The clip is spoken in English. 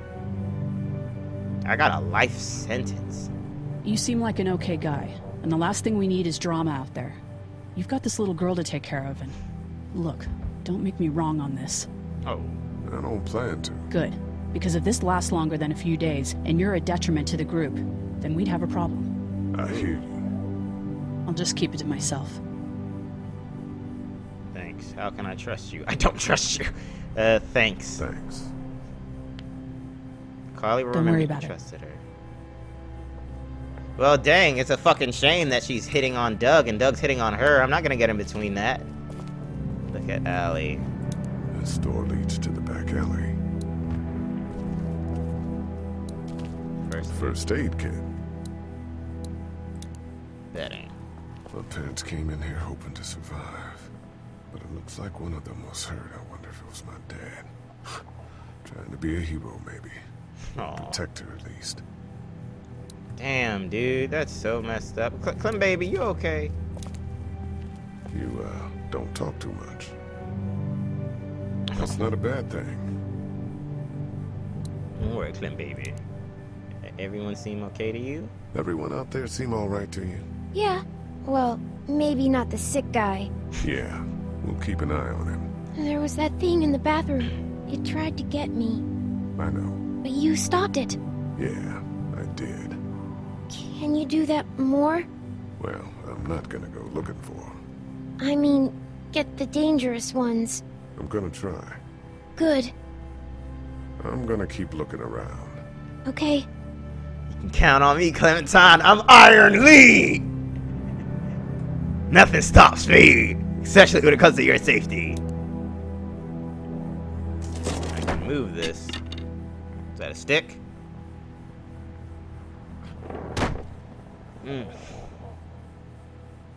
I got a life sentence. You seem like an okay guy, and the last thing we need is drama out there. You've got this little girl to take care of, and look, don't make me wrong on this. Oh. I don't plan to. Good, because if this lasts longer than a few days, and you're a detriment to the group, then we'd have a problem. I hear you. I'll just keep it to myself. Thanks. How can I trust you? I don't trust you. Uh, thanks. Thanks. Carley will Don't remember worry you about it. her. Well, dang, it's a fucking shame that she's hitting on Doug and Doug's hitting on her. I'm not gonna get in between that. Look at Allie. This door leads to the back alley. First, First aid kit. that ain't. My parents came in here hoping to survive. But it looks like one of them was hurt. I wonder if it was my dad. Trying to be a hero, maybe. Aw. Protect her, at least. Damn, dude, that's so messed up. Cl Clem, baby, you okay? You, uh, don't talk too much. That's not a bad thing. Don't worry, Clem, baby. Everyone seem okay to you? Everyone out there seem alright to you? Yeah. Well, maybe not the sick guy. Yeah. We'll keep an eye on him. There was that thing in the bathroom. It tried to get me, I know. but you stopped it. Yeah, I did. Can you do that more? Well, I'm not gonna go looking for him. I mean, get the dangerous ones. I'm gonna try. Good. I'm gonna keep looking around. Okay. You can count on me, Clementine. I'm Iron Lee! Nothing stops me, especially when it comes to your safety. I can move this. Is that a stick? Mm.